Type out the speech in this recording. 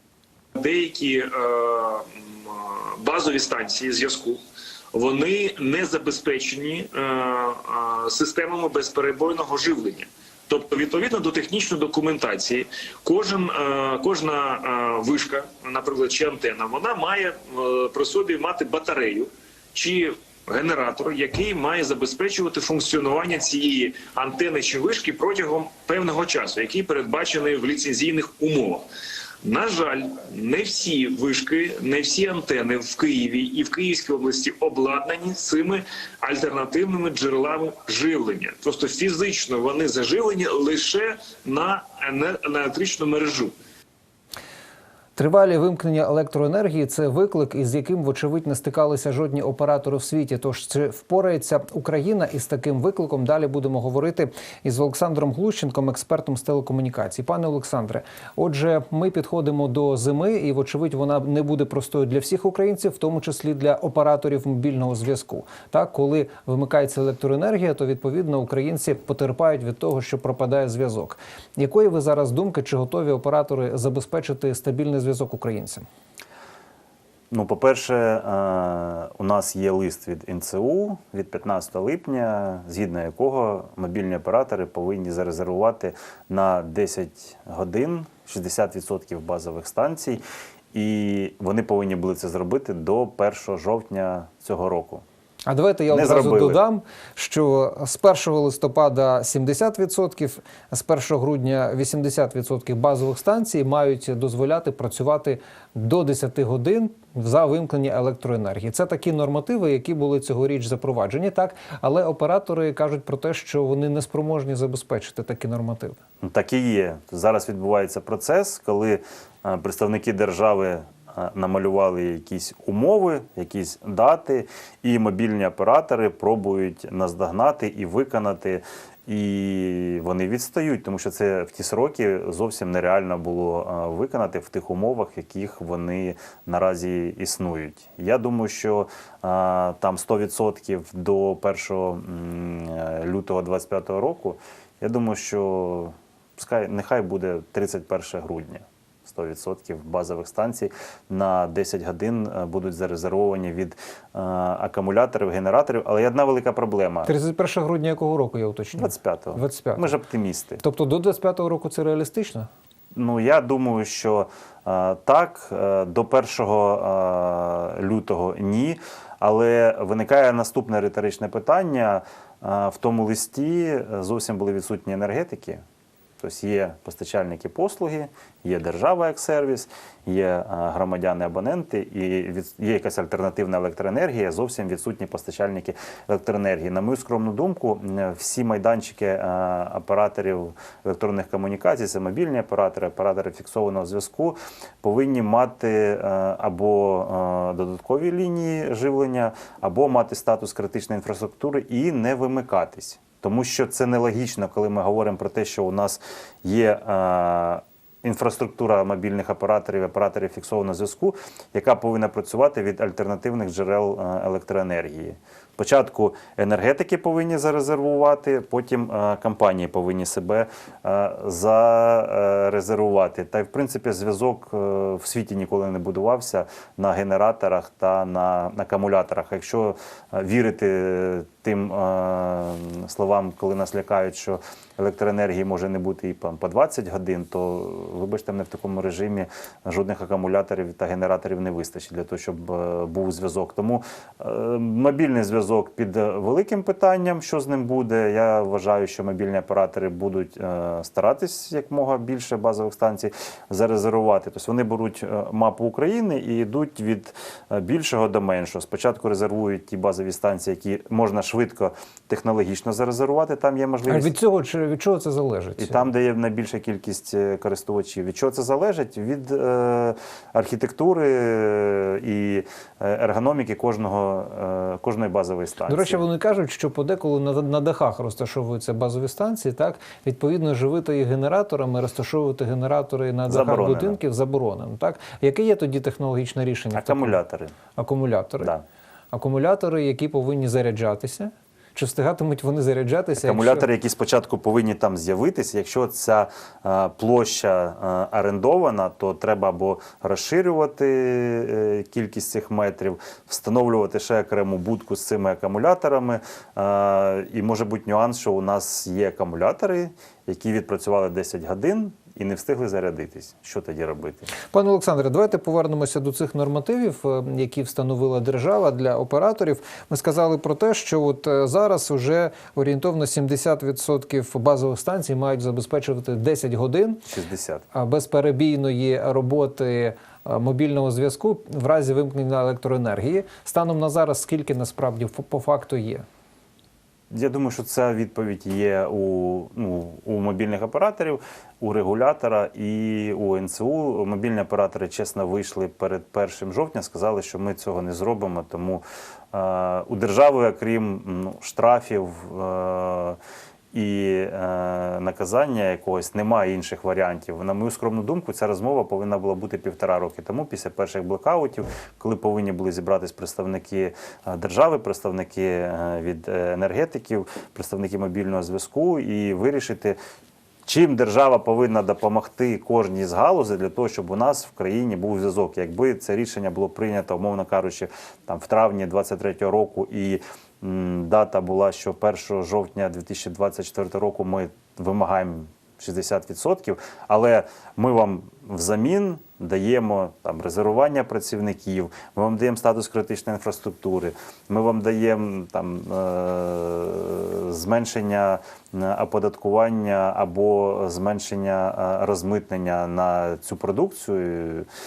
Деякі е, базові станції зв'язку вони не забезпечені е, е, системами безперебойного живлення. Тобто, відповідно до технічної документації, кожен кожна вишка, наприклад, чи антена, вона має при собі мати батарею чи генератор, який має забезпечувати функціонування цієї антени чи вишки протягом певного часу, який передбачений в ліцензійних умовах. На жаль, не всі вишки, не всі антени в Києві і в Київській області обладнані цими альтернативними джерелами живлення. Просто фізично вони заживлені лише на електричну мережу. Тривалі вимкнення електроенергії це виклик, із яким, вочевидь, не стикалися жодні оператори в світі. Тож чи впорається Україна із таким викликом? Далі будемо говорити із Олександром Глущенком, експертом з телекомунікацій. Пане Олександре, отже, ми підходимо до зими, і вочевидь, вона не буде простою для всіх українців, в тому числі для операторів мобільного зв'язку. Так, коли вимикається електроенергія, то відповідно українці потерпають від того, що пропадає зв'язок. Якої ви зараз думки, чи готові оператори забезпечити стабільний зв'язок українцям? Ну, по-перше, е, у нас є лист від НЦУ від 15 липня, згідно якого мобільні оператори повинні зарезервувати на 10 годин 60% базових станцій, і вони повинні були це зробити до 1 жовтня цього року. А давайте я одразу зробили. додам, що з 1 листопада 70%, з 1 грудня 80% базових станцій мають дозволяти працювати до 10 годин за вимкнення електроенергії. Це такі нормативи, які були цьогоріч запроваджені, так але оператори кажуть про те, що вони не спроможні забезпечити такі нормативи. Так і є. Зараз відбувається процес, коли е, представники держави намалювали якісь умови, якісь дати, і мобільні оператори пробують наздогнати і виконати. І вони відстають, тому що це в ті сроки зовсім нереально було е, виконати в тих умовах, яких вони наразі існують. Я думаю, що е, там 100% до 1 е, лютого 2025 року. Я думаю, що нехай буде 31 грудня. 100% базових станцій на 10 годин е, будуть зарезервовані від е, акумуляторів, генераторів. Але є одна велика проблема. 31 грудня якого року я уточню? 25-го. 25-го. Ми ж оптимісти. Тобто до 25-го року це реалістично? Ну я думаю, що е, так, е, до 1 е, лютого ні. Але виникає наступне риторичне питання. Е, в тому листі зовсім були відсутні енергетики. Тобто є постачальники послуги, є держава як сервіс, є е, громадяни-абоненти і є якась альтернативна електроенергія, зовсім відсутні постачальники електроенергії. На мою скромну думку, всі майданчики е, операторів електронних комунікацій, це мобільні оператори, оператори фіксованого зв'язку, повинні мати е, або додаткові лінії живлення, або мати статус критичної інфраструктури і не вимикатись. Тому що це нелогічно, коли ми говоримо про те, що у нас є е, інфраструктура мобільних операторів, операторів фіксованого зв'язку, яка повинна працювати від альтернативних джерел е, електроенергії. Спочатку енергетики повинні зарезервувати, потім е, компанії повинні себе е, зарезервувати. Та й в принципі зв'язок е, в світі ніколи не будувався на генераторах та на, акумуляторах. Якщо вірити тим словам, коли нас лякають, що електроенергії може не бути і по по 20 годин, то вибачте, мене в такому режимі жодних акумуляторів та генераторів не вистачить для того, щоб був зв'язок. Тому мобільний зв'язок. Зв'язок під е, великим питанням, що з ним буде. Я вважаю, що мобільні оператори будуть е, старатись якмога більше базових станцій зарезервувати. Тобто вони беруть е, мапу України і йдуть від більшого до меншого. Спочатку резервують ті базові станції, які можна швидко технологічно зарезервувати. Там є А можливість. від цього чи від чого це залежить? І там, де є найбільша кількість користувачів. Від чого це залежить? Від е, архітектури і ергономіки кожного, е, кожної базової станції. До речі, вони кажуть, що подеколи на, на дахах розташовуються базові станції. Так відповідно, живити їх генераторами, розташовувати генератори на дахах Заборонено. будинків заборонено. Так яке є тоді технологічне рішення? Акумулятори. Акумулятори. Да. Акумулятори, які повинні заряджатися. Чи встигатимуть вони заряджатися? Акумулятори, які спочатку повинні там з'явитися. Якщо ця е, площа е, орендована, то треба або розширювати е, кількість цих метрів, встановлювати ще окрему будку з цими акумуляторами. Е, і може бути нюанс, що у нас є акумулятори, які відпрацювали 10 годин і не встигли зарядитись. Що тоді робити? Пане Олександре, давайте повернемося до цих нормативів, е, які встановила держава для операторів. Ми сказали про те, що от е, зараз вже орієнтовно 70% базових станцій мають забезпечувати 10 годин 60. безперебійної роботи е, мобільного зв'язку в разі вимкнення електроенергії. Станом на зараз скільки насправді по факту є? Я думаю, що ця відповідь є у, ну, у мобільних операторів, у регулятора і у НЦУ. Мобільні оператори чесно вийшли перед 1 жовтня, сказали, що ми цього не зробимо. Тому е, у держави, окрім ну, штрафів е, і е, наказання якогось, немає інших варіантів. На мою скромну думку, ця розмова повинна була бути півтора роки тому, після перших блекаутів, коли повинні були зібратись представники е, держави, представники е, від е, енергетиків, представники мобільного зв'язку і вирішити. Чим держава повинна допомогти кожній з галузей для того, щоб у нас в країні був зв'язок? Якби це рішення було прийнято, умовно кажучи, там в травні 23-го року, і дата була, що 1 жовтня 2024 року ми вимагаємо 60%, але ми вам взамін даємо там резервування працівників, ми вам даємо статус критичної інфраструктури, ми вам даємо там е- зменшення е, оподаткування або зменшення е, розмитнення на цю продукцію,